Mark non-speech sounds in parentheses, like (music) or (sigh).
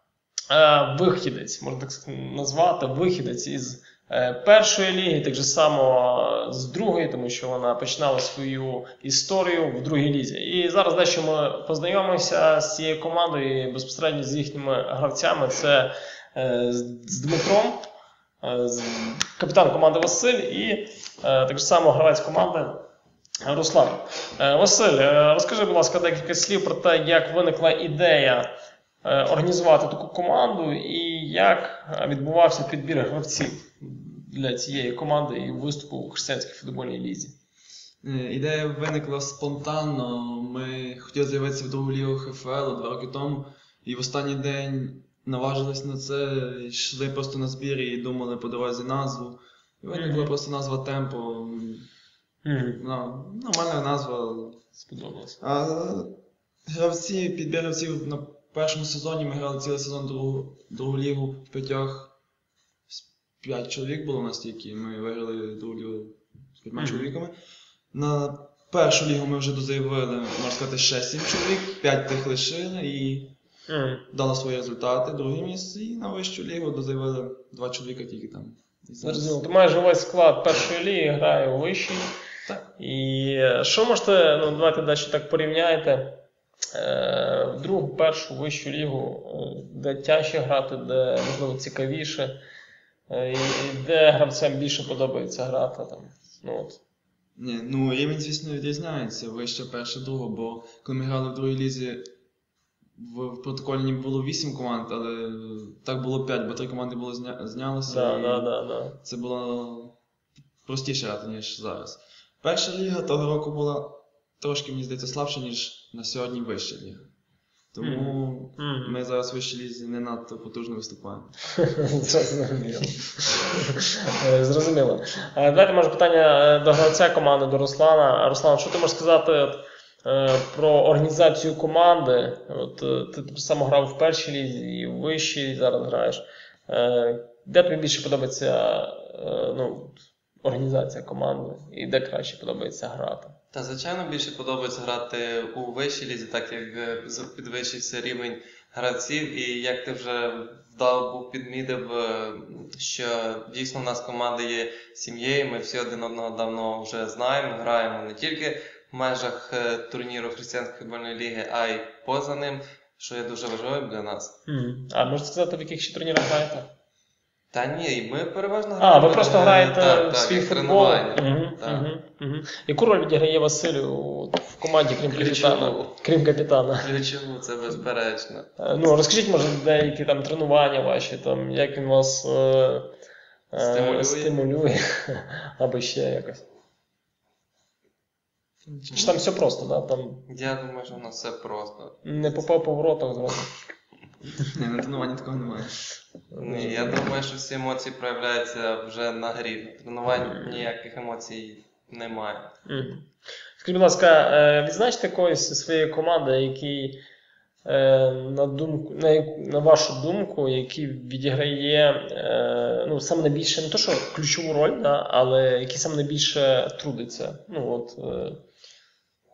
е, вихідець, можна так назвати, вихідець із е, першої ліги, так же само е, з другої, тому що вона починала свою історію в другій лізі. І зараз дещо ми познайомимося з цією командою і безпосередньо з їхніми гравцями. Це е, з Дмитром. Е, капітан команди Василь і е, так само гравець команди Руслан. Е, Василь, розкажи, будь ласка, декілька слів про те, як виникла ідея організувати таку команду і як відбувався підбір гравців для цієї команди і виступу у християнській футбольній лізі. Ідея виникла спонтанно. Ми хотіли з'явитися в другу лігу ХФЛ два роки тому, і в останній день наважились на це, йшли просто на збір і думали по дорозі назву. І виникла Мгм. просто назва Темпо. Ну, нормальна назва. Сподобалося. А гравці, підбір гравців на першому сезоні ми грали цілий сезон другу, другу лігу в п'ятьох. П'ять чоловік було настільки. Ми виграли другу лігу з п'ятьма Мгм. чоловіками. На першу лігу ми вже дозаявили, можна сказати, ще сім чоловік, п'ять тих лишили і Дали свої результати, друге місце. І на вищу лігу дозаявили два чоловіка тільки там. Зараз-. Ти маєш увесь склад першої ліги, грає у вищій. Так. І е, що можете, ну давайте далі так порівняєте. Е, другу, першу вищу лігу, е, де тяжче грати, де можливо цікавіше, і де гравцям більше подобається грати. Там. Ну, от. Ні, ну рівень, звісно, відрізняється вище перше, друге, бо коли ми грали в другій лізі, в, протокольній було 8 команд, але так було 5, бо 3 команди було зня, знялося. Да, і да, да, да. Це було простіше грати, ніж зараз. Перша ліга того року була трошки, мені здається, слабша, ніж на сьогодні вища ліга. Тому Мгм. ми зараз в вищій лізі не надто потужно виступаємо. (laughs) Зрозуміло. Е, Зрозуміло. Е, Давайте, може, питання е, до гравця команди, до Руслана. Руслан, що ти можеш сказати про організацію команди? От, е, ти так само грав в першій лізі і в вищій зараз граєш. Е, Де тобі більше подобається е, ну, організація команди і де краще подобається грати? Та звичайно більше подобається грати у вищій лізі, так як е, підвищився рівень гравців, і як ти вже вдало був підмітив, е, що дійсно в нас команда є сім'єю, ми всі один одного давно вже знаємо, граємо не тільки в межах е, турніру Християнської футбольної ліги, а й поза ним, що є дуже важливим для нас. Мгм. А можете сказати, в яких ще турнірах граєте? Та ні, ми переважно граємо. А, ви просто граєте так, в свій футбол. Так. Яку роль відіграє Василь в команді, крім Ключову. капітана? Крім капітана. Ключову, це безперечно. Е, Ну, розкажіть, може, деякі там тренування ваші, там, як він вас е, е, Стимулює. стимулює, (laughs) або ще якось. Чи там все просто, да? Там Я думаю, що у нас все просто. не попав по воротах зразу. Ні, на тренуванні такого немає. Ні, я думаю, що всі емоції проявляються вже на грі. На тренуванні ніяких емоцій немає. Мгм. Скажіть, будь ласка, е, відзначте когось зі своєї команди, який, е, на, думку, на, яку- на вашу думку, який відіграє е, ну, саме найбільше, не то, що ключову роль, да, але який саме найбільше трудиться. Ну, от, е,